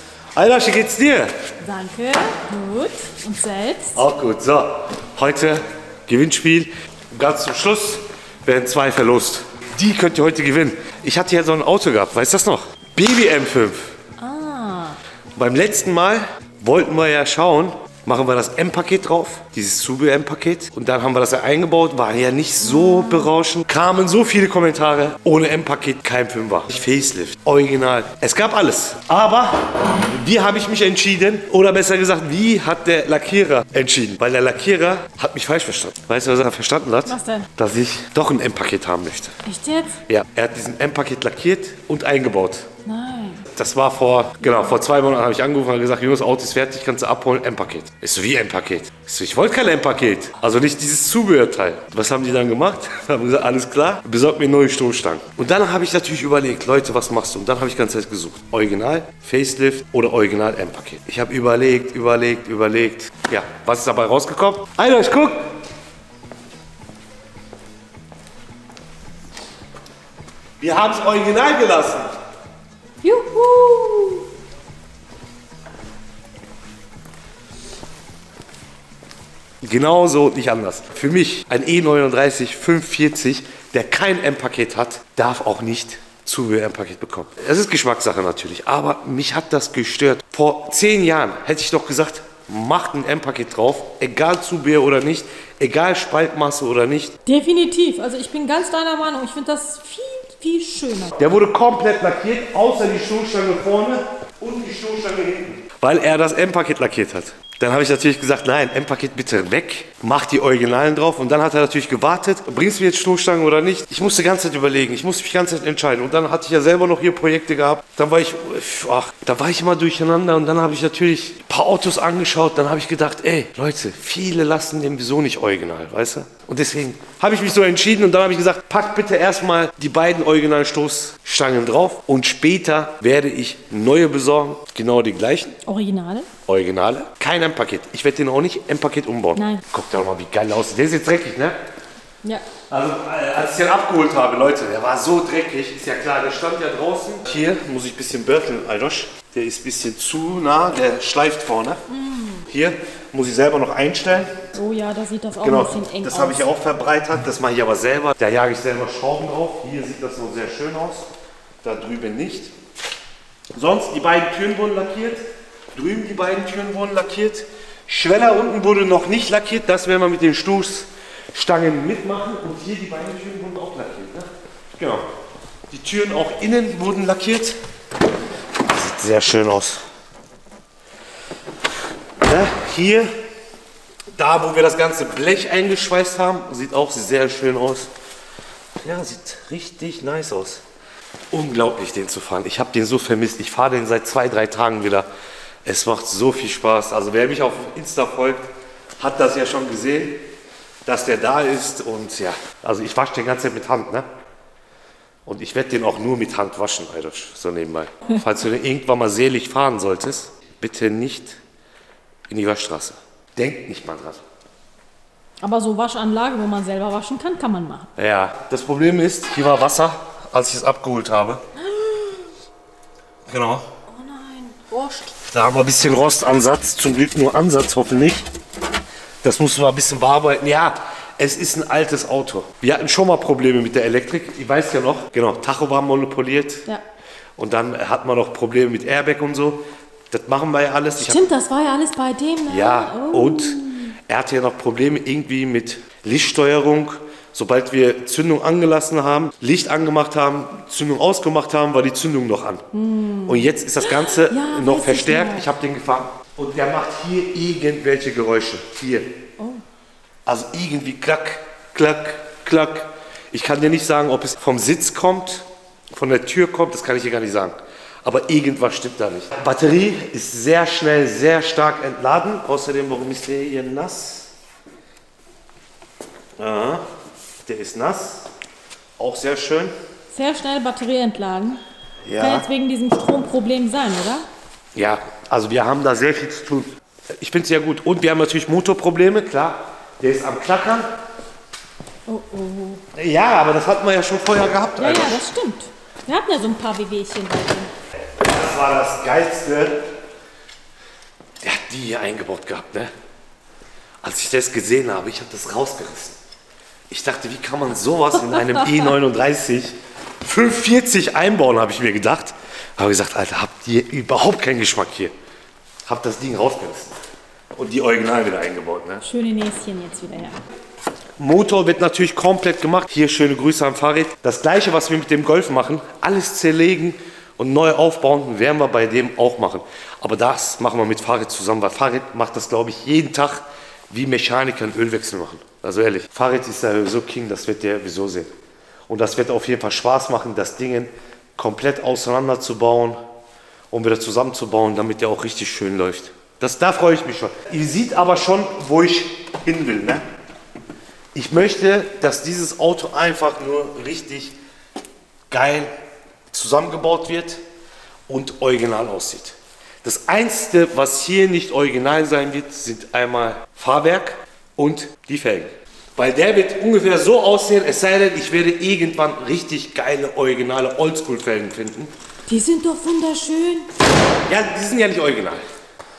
Aylasch, wie geht's dir? Danke, gut. Und selbst? Auch gut. So, heute Gewinnspiel. Ganz zum Schluss werden zwei verlost. Die könnt ihr heute gewinnen. Ich hatte ja so ein Auto gehabt, weißt du das noch? Baby M5. Ah, Beim letzten Mal wollten wir ja schauen, machen wir das M-Paket drauf, dieses Zubehör-M-Paket. Und dann haben wir das ja eingebaut, war ja nicht so berauschend. Kamen so viele Kommentare, ohne M-Paket kein Fünfer. Facelift, original. Es gab alles. Aber wie habe ich mich entschieden? Oder besser gesagt, wie hat der Lackierer entschieden? Weil der Lackierer hat mich falsch verstanden. Weißt du, was er verstanden hat? Was denn? Dass ich doch ein M-Paket haben möchte. echt jetzt? Ja, er hat diesen M-Paket lackiert und eingebaut. Nein. Das war vor, genau, vor zwei Monaten habe ich angerufen und gesagt, Jungs, Auto ist fertig, kannst du abholen, M-Paket. Ich so, wie M-Paket? Ich so, ich wollte kein M-Paket. Also nicht dieses Zubehörteil. Was haben die dann gemacht? haben gesagt, alles klar, besorgt mir neue Stoßstangen. Und dann habe ich natürlich überlegt, Leute, was machst du? Und dann habe ich ganz Zeit gesucht. Original, Facelift oder Original M-Paket. Ich habe überlegt, überlegt, überlegt. Ja, was ist dabei rausgekommen? Alter, ich guck. Wir haben es original gelassen. Juhu! Genauso und nicht anders. Für mich ein E E39 540, der kein M-Paket hat, darf auch nicht Zubehör-M-Paket bekommen. Es ist Geschmackssache natürlich, aber mich hat das gestört. Vor zehn Jahren hätte ich doch gesagt, macht ein M-Paket drauf, egal Zubehör oder nicht, egal Spaltmasse oder nicht. Definitiv. Also ich bin ganz deiner Meinung. Ich finde das viel, viel schöner. Der wurde komplett lackiert, außer die Stoßstange vorne und die Stoßstange hinten. Weil er das M-Paket lackiert hat. Dann habe ich natürlich gesagt, nein, M-Paket bitte weg, mach die Originalen drauf. Und dann hat er natürlich gewartet, bringst du mir jetzt Stoßstangen oder nicht? Ich musste die ganze Zeit überlegen, ich musste mich die ganze Zeit entscheiden. Und dann hatte ich ja selber noch hier Projekte gehabt. Dann war ich, ach, da war ich immer durcheinander. Und dann habe ich natürlich ein paar Autos angeschaut. Dann habe ich gedacht, ey, Leute, viele lassen den wieso nicht original, weißt du? Und deswegen habe ich mich so entschieden und dann habe ich gesagt, packt bitte erstmal die beiden originalen Stoßstangen drauf und später werde ich neue besorgen, genau die gleichen, Originale? originale, kein M-Paket. Ich werde den auch nicht M-Paket umbauen. Nein. Guck doch mal, wie geil aussieht. Der ist jetzt dreckig, ne? Ja. Also, äh, als ich den abgeholt habe, Leute, der war so dreckig, ist ja klar, der stand ja draußen. Hier muss ich ein bisschen börteln, Aldosch. Der ist ein bisschen zu nah, der schleift vorne. Hier muss ich selber noch einstellen. Oh ja, da sieht das auch Genau, ein bisschen eng das aus. habe ich auch verbreitert. Das mache ich aber selber. Da jage ich selber Schrauben drauf. Hier sieht das noch sehr schön aus. Da drüben nicht. Sonst, die beiden Türen wurden lackiert. Drüben die beiden Türen wurden lackiert. Schweller unten wurde noch nicht lackiert. Das werden wir mit den Stoßstangen mitmachen. Und hier die beiden Türen wurden auch lackiert. Ne? Genau. Die Türen auch innen wurden lackiert. Sieht sehr schön aus. Ja, hier da, wo wir das ganze Blech eingeschweißt haben, sieht auch sehr schön aus. Ja, sieht richtig nice aus. Unglaublich, den zu fahren. Ich habe den so vermisst. Ich fahre den seit zwei, drei Tagen wieder. Es macht so viel Spaß. Also wer mich auf Insta folgt, hat das ja schon gesehen, dass der da ist. Und ja, also ich wasche den ganze Zeit mit Hand, ne? Und ich werde den auch nur mit Hand waschen, Alter, so nebenbei. Falls du den irgendwann mal selig fahren solltest, bitte nicht in die Waschstraße. Denk nicht mal dran. Aber so Waschanlage, wo man selber waschen kann, kann man machen. Ja, das Problem ist, hier war Wasser, als ich es abgeholt habe. Genau. Oh nein, Wurst. Da haben wir ein bisschen Rostansatz, zum Glück nur Ansatz hoffentlich. Das mussten wir ein bisschen bearbeiten. Ja, es ist ein altes Auto. Wir hatten schon mal Probleme mit der Elektrik. Ich weiß ja noch, genau, Tacho war monopoliert. Ja. Und dann hat man noch Probleme mit Airbag und so. Das machen wir ja alles. Ich hab- Stimmt, das war ja alles bei dem, ne? Ja, Oh. und er hatte ja noch Probleme irgendwie mit Lichtsteuerung. Sobald wir Zündung angelassen haben, Licht angemacht haben, Zündung ausgemacht haben, war die Zündung noch an. Und jetzt ist das Ganze Ja, noch ich verstärkt. noch. Ich habe den gefahren. Und der macht hier irgendwelche Geräusche. Hier. Also irgendwie klack, klack, klack. Ich kann dir nicht sagen, ob es vom Sitz kommt, von der Tür kommt, das kann ich dir gar nicht sagen. Aber irgendwas stimmt da nicht. Batterie ist sehr schnell, sehr stark entladen. Außerdem, warum ist der hier nass? Ja, der ist nass. Auch sehr schön. Sehr schnell Batterie entladen. Kann Ja. jetzt wegen diesem Stromproblem sein, oder? Ja, also wir haben da sehr viel zu tun. Ich finde es sehr gut. Und wir haben natürlich Motorprobleme, klar. Der ist am Klackern. Oh, oh. Ja, aber das hatten wir ja schon vorher gehabt. Ja, ja, Alter. das stimmt. Wir hatten ja so ein paar Wehwehchen bei dem. Das war das Geilste. Der hat die hier eingebaut gehabt, ne? Als ich das gesehen habe, ich habe das rausgerissen. Ich dachte, wie kann man sowas in einem E39 540 einbauen, habe ich mir gedacht. Habe gesagt, Alter, habt ihr überhaupt keinen Geschmack hier? Hab das Ding rausgerissen. Und die Original wieder eingebaut, ne? Schöne Näschen jetzt wieder her. Motor wird natürlich komplett gemacht. Hier schöne Grüße am Fahrrad. Das gleiche, was wir mit dem Golf machen, alles zerlegen und neu aufbauen, werden wir bei dem auch machen. Aber das machen wir mit Fahrrad zusammen, weil Fahrrad macht das, glaube ich, jeden Tag wie Mechaniker einen Ölwechsel machen. Also ehrlich, Fahrrad ist da so King, das wird der wieso sehen. Und das wird auf jeden Fall Spaß machen, das Ding komplett auseinanderzubauen und wieder zusammenzubauen, damit der auch richtig schön läuft. Das, da freue ich mich schon. Ihr seht aber schon, wo ich hin will. Ne? Ich möchte, dass dieses Auto einfach nur richtig geil zusammengebaut wird und original aussieht. Das Einzige, was hier nicht original sein wird, sind einmal Fahrwerk und die Felgen. Weil der wird ungefähr so aussehen, es sei denn, ich werde irgendwann richtig geile, originale Oldschool-Felgen finden. Die sind doch wunderschön. Ja, die sind ja nicht original.